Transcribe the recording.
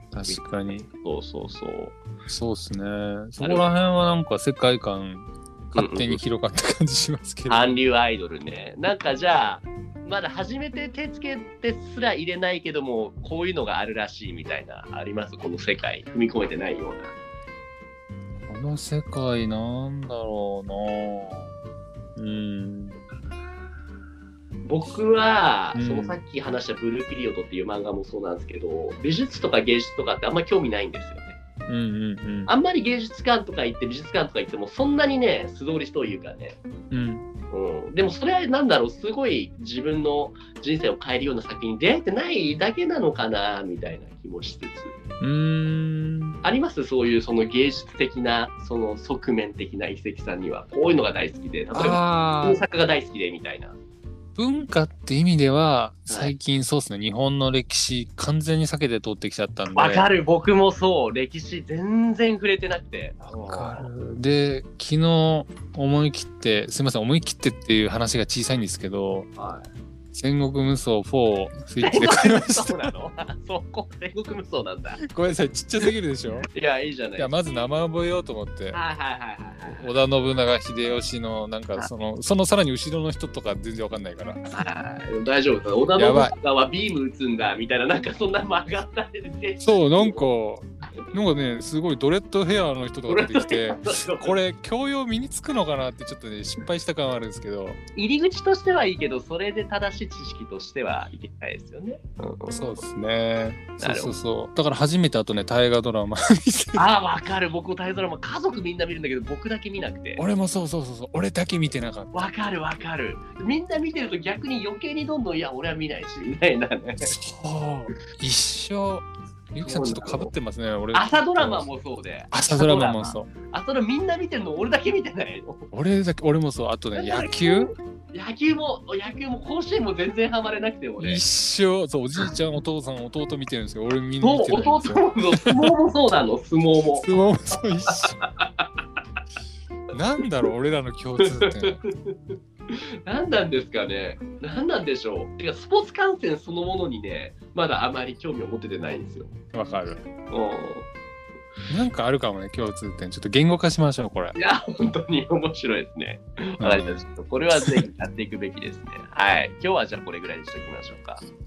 確かに。うそうそう。そうですね。そこら辺はなんか世界観、勝手に広がった感じしますけど。韓流アイドルね。なんかじゃあ、まだ初めて手つけてすら入れないけども、こういうのがあるらしいみたいな、ありますこの世界。踏み込めてないような。この世界なんだろうなうん。僕は、うんそのさっき話したブルーピリオドっていう漫画もそうなんですけど、美術とか芸術とかってあんま興味ないんですよね。うんうんうん。あんまり芸術館とか行って美術館とか行ってもそんなにね素通りしというかねうん。うん、でもそれはなんだろうすごい自分の人生を変えるような作品に出会えてないだけなのかなみたいな気もしつつうーんありますそういうその芸術的なその側面的な一石さんにはこういうのが大好きで例えばこあのー作家が大好きでみたいな。文化って意味では最近そうですね日本の歴史完全に避けて通ってきちゃったんでわかる僕もそう歴史全然触れてなくて。わかるで昨日思い切ってすいません思い切ってっていう話が小さいんですけどは「戦国無双4」をスイッチい、で買いましそうたなの そこ戦国無双なんだ。ごめんなさいちっちゃすぎるでしょいやいいじゃないいやまず名前覚えようと思ってはいはいはいはいはい織田信長秀吉のなんかそのそのさらに後ろの人とか全然わかんないからはい大丈夫織田やばい信長はビーム打つんだみたいななんかそんな曲がったりでそうなんかなんかねすごいドレッドヘアの人とか出てき てこれ教養身につくのかなってちょっとね失敗した感はあるんですけど入り口としてはいいけどそれで正しい知識としてはいけないですよね、 そうですねそなうるほそどうそうだから初めてあとね大河ドラマ 見てああわかる僕も大河ドラマ家族みんな見るんだけど僕だけ見なくて俺もそうそうそうそう俺だけ見てなかっわかるわかるみんな見てると逆に余計にどんどんいや俺は見ないしみたいなねたそう一生ゆきさんちょっとかぶってますね俺朝ドラマもそうで朝ドラマもそう朝ドラマみんな見てるの俺だけ見てないの俺だけ俺もそうあとね野球 野球も野球も甲子園も全然ハマれなくて俺一生そうおじいちゃんお父さん弟見てるんですけど俺みんなそう見てないん弟ですよの相撲もそうなの相撲も相撲もそう一緒なんだろう俺らの共通点何なんですかね何なんでしょうてかスポーツ観戦そのものにねまだあまり興味を持ててないんですよわかるうなんかあるかもね共通点ちょっと言語化しましょうこれんいや本当に面白いですねわかりましたこれはぜひやっていくべきですねはい今日はじゃあこれぐらいにしておきましょうか